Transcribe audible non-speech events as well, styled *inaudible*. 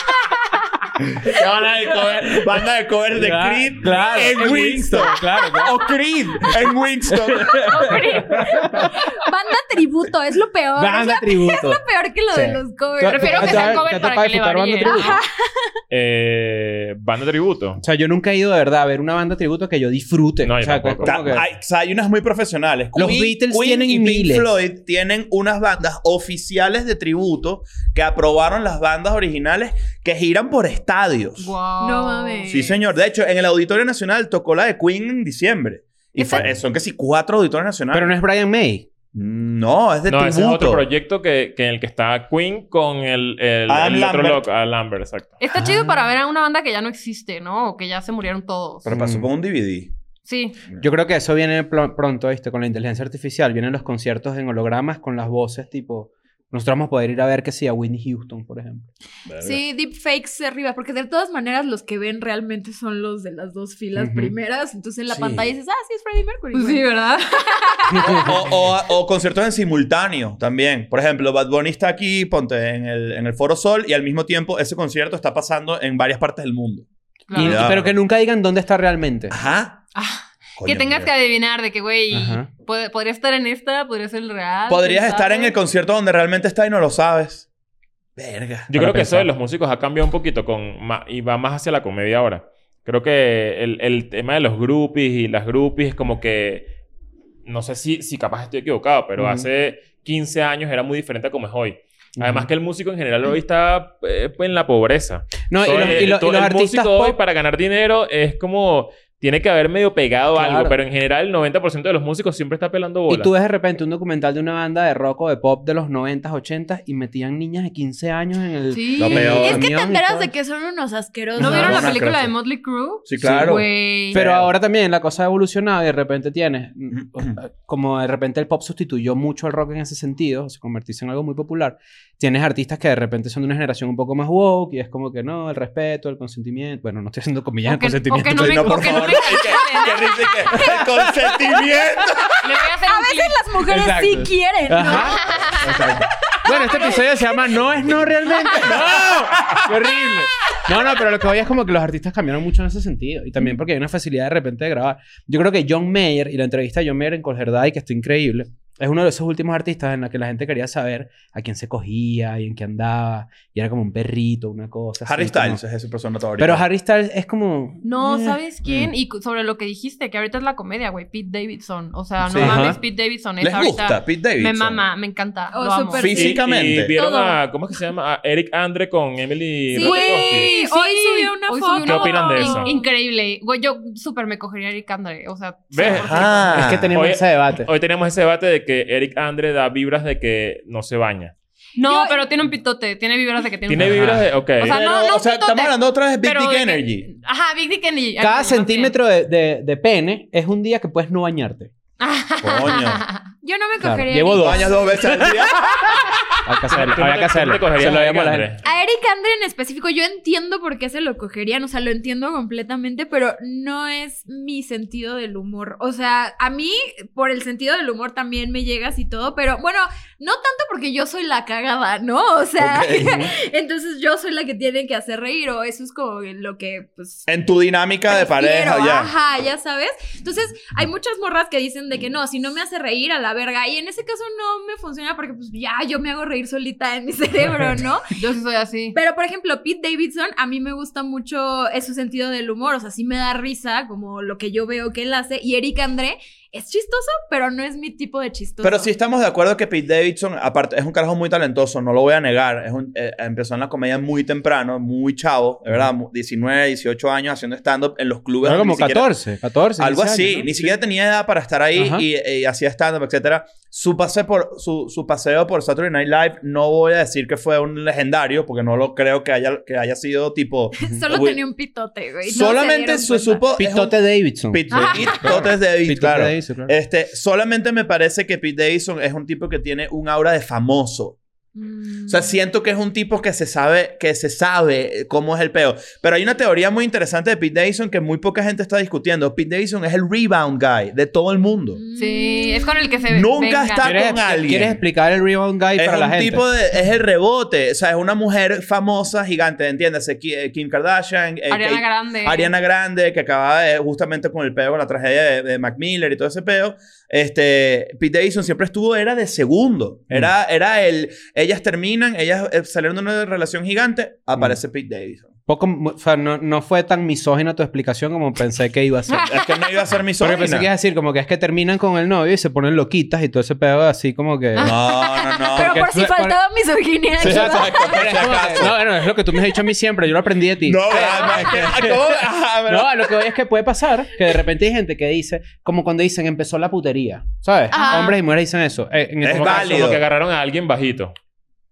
Banda de cover, banda de cover de Claro, Creed claro, en en Wingstop. Wingstop, claro, O Creed en Wingstop. *laughs* Banda tributo, es lo peor. Banda es *laughs* tributo. lo peor que lo Sí. de los covers. Tú- Prefiero tú- que tú- sea tú- cover tú- para tú- que le tú- tú- varíe. tú- tú- Ajá. Eh, banda de tributo. O sea, yo nunca he ido de verdad a ver una banda tributo que yo disfrute. Pues No, yo o sea, tampoco. como que- Hay, o sea, hay unas muy profesionales. Los Beatles tienen y miles. Pink Floyd tienen unas bandas oficiales de tributo que aprobaron las bandas originales que giran por estadios. Wow. No mames. Sí, señor. De hecho, en el Auditorio Nacional tocó la de Queen en diciembre. Y Ese- fue- son casi cuatro auditorios nacionales. Pero no es Brian May. No, es de No, ese es tributo. otro proyecto que, que en el que está Queen con el, el, Adam el otro Lambert. loco, Adam Lambert, exacto. Está chido para ver a una banda que ya no existe, ¿no? O que ya se murieron todos. Pero Mm. pasó con un DVD. Sí. Yo creo que eso viene pl- pronto, ¿viste? Con la inteligencia artificial. Vienen los conciertos en hologramas con las voces, tipo... Nosotros vamos a poder ir a ver que sí a Whitney Houston, por ejemplo. Sí, deepfakes arriba, porque de todas maneras los que ven realmente son los de las dos filas Ujú. primeras. Entonces en la Sí. pantalla dices, ah, sí, es Freddie Mercury. Pues sí, güey. ¿verdad? *laughs* O, *laughs* o- o conciertos en simultáneo también. Por ejemplo, Bad Bunny está aquí, ponte en el, en el Foro Sol y al mismo tiempo ese concierto está pasando en varias partes del mundo. Y- Claro. Ya. pero que nunca digan dónde está realmente. Ajá. Ah, Coño, Que tengas mira. que adivinar de que, güey, Ajá. pod- podría estar en esta, podría ser el real. Podrías ¿quién estar en sabe? el concierto donde realmente está y no lo sabes. Verga. Para Yo creo que eso pensar. de los músicos ha cambiado un poquito con ma- y va más hacia la comedia ahora. Creo que el, el tema de los groupies y las groupies como que... No sé si, si capaz estoy equivocado, pero Ujú. hace 15 años era muy diferente a como es hoy. Además que el músico en general hoy está eh, en la pobreza. No, y Todo los, el- y lo- y todo los el artistas músico hoy pop... para ganar dinero es como... Tiene que haber medio pegado algo, Claro. pero en general el 90% de los músicos siempre está pelando Y bola. tú ves de repente un documental de una banda de rock o de pop de los 90s, 80s y metían niñas de 15 años en el... Sí. Lo peor. Es que Camión te y enteras todo. de que son unos asquerosos. ¿No Ajá. vieron la Una película cosa. de Motley Crue? Sí, claro. Güey. Pero Feo. ahora también la cosa ha evolucionado y de repente tienes, como de repente el pop sustituyó mucho al rock en ese sentido, se convirtió en algo muy popular, tienes artistas que de repente son de una generación un poco más woke y es como que no, el respeto, el consentimiento, bueno, no estoy haciendo comillas, O el que, o consentimiento. que no Sí, me, no, o por que no me favor. cancelen. Que dice que *laughs* el consentimiento. Le voy a hacer un clip. Las mujeres sí Exacto. quieren, ¿no? *laughs* Ajá. Bueno, este episodio se llama No es no realmente. ¡No! ¡Qué horrible! No, no, pero lo que voy es como que los artistas cambiaron mucho en ese sentido. Y también porque hay una facilidad de repente de grabar. Yo creo que John Mayer y la entrevista de John Mayer en Colherdai, que está increíble, es uno de esos últimos artistas en la que la gente quería saber a quién se cogía y en qué andaba. Y era como un perrito, una cosa. así, Harry Styles como- es su persona favorita. Pero Harry Styles es como. No, eh. Mm. ¿sabes quién? Y cu- sobre lo que dijiste, que ahorita es la comedia, güey. Pete Davidson. O sea, no Sí. mames, Ajá. Pete Davidson es ¿Les ahorita. gusta Pete Me Davidson? mama, me encanta. Oh, lo amo. súper. Y- Físicamente. Y, vieron Todo. a... ¿Cómo es que se llama? A Eric Andre con Emily Sí, Ratajkowski. Hoy subió una hoy foto. una ¿Qué opinan de in- eso? Increíble. Güey, yo súper me cogería a Eric Andre. O sea, ¿Ves? Ah, Es que teníamos Oye, ese debate. Hoy tenemos ese debate de que Eric Andre da vibras de que no se baña. No, Yo- pero tiene un pitote, tiene vibras de que tiene, Tiene un Ajá. vibras de... Ok. O sea, Pero, no- no o sea, tanto estamos de- hablando otra vez de Big pero Dick de que- Energy. Ajá, Big Dick Energy. Ay, Cada más bien. centímetro de, de- de pene es un día que puedes no bañarte. *laughs* Coño. Yo no me Claro, cogería. llevo ni- dos. Bañas dos veces al día. Hay que ¿Tú no hacerlo. te- había que tú no te hacerlo. cogerías Se lo a habíamos a la Andre? gente. A Eric Andre en específico, yo entiendo por qué se lo cogerían, o sea, lo entiendo completamente, pero no es mi sentido del humor. O sea, a mí, por el sentido del humor también me llegas y todo, pero bueno, no tanto porque yo soy la cagada, ¿no? O sea, *laughs* entonces yo soy la que tiene que hacer reír, o eso es como lo que, pues. En tu dinámica de prefiero, pareja ya. ah. Ajá, ya sabes. Entonces, hay muchas morras que dicen de que no, si no me hace reír a la verga. Y en ese caso no me funciona porque, pues, ya, yo me hago reír solita en mi *laughs* cerebro, ¿no? Yo sí soy así. Pero, por ejemplo, Pete Davidson, a mí me gusta mucho eh, su sentido del humor. O sea, sí me da risa, como lo que yo veo que él hace. Y Eric André es chistoso, pero no es mi tipo de chistoso. Pero sí estamos de acuerdo que Pete Davidson, aparte, es un carajo muy talentoso, no lo voy a negar. Es un- eh, empezó en la comedia muy temprano, muy chavo, de verdad, mu- 19, 18 años haciendo stand-up en los clubes. Era donde como ni siquiera- 14, 14. Algo 15 así, años, ¿no? ni siquiera tenía edad para estar ahí Ajá. y, y hacía stand-up, etc. Su, pase por, su, su paseo por Saturday Night Live, no voy a decir que fue un legendario, porque no lo creo que haya, que haya sido *laughs* tipo. Solo Güey, tenía un pitote, güey. no se solamente dieron se cuenta. supo. es un- Pitote Davidson. Pete Ah. Pitotes David, Pitote claro. Davidson, claro. Este, solamente me parece que Pete Davidson es un tipo que tiene un aura de famoso. Mm. O sea, siento que es un tipo que se sabe, que se sabe eh, cómo es el peo. Pero hay una teoría muy interesante de Pete Davidson que muy poca gente está discutiendo. Pete Davidson es el rebound guy de todo el mundo. Mm. Sí, es con el que se ve. Nunca venga. está- ¿Quieres, con alguien. ¿Quieres explicar el Rebound Guy Es para un la gente? tipo de, es el rebote. O sea, es una mujer famosa, gigante, ¿entiendes? Kim Kardashian, eh, Ariana Kate- Grande. Ariana Grande, que acababa de- justamente con el peo, con la tragedia de, de Mac Miller y todo ese peo. Este, Pete Davidson siempre estuvo, era de segundo. Mm. Era, era el, ellas terminan, ellas eh, salieron de una relación gigante, aparece Mm. Pete Davidson. Poco, o sea, no, no fue tan misógina tu explicación como pensé que *laughs* iba a ser. Es que no iba a ser mi Porque pensé que ibas a No, decir como que es que terminan con el novio y se ponen loquitas y todo ese pedo así como que... no, no. Pero porque por si fue- faltaba misoginia. *laughs* Sí, ¿verdad? exacto, *laughs* pero es como que- no, no, es lo que tú me has dicho a mí siempre, yo lo aprendí de ti. No, ah, no, *laughs* *laughs* es que- ¿cómo? Ah, pero- No, a lo que voy es que puede pasar que de repente hay gente que dice, como cuando dicen empezó la putería, ¿sabes? Ajá. Hombres y mujeres dicen eso. Eh, en Ah. Es este Como caso- que- válido. Como que agarraron a alguien bajito.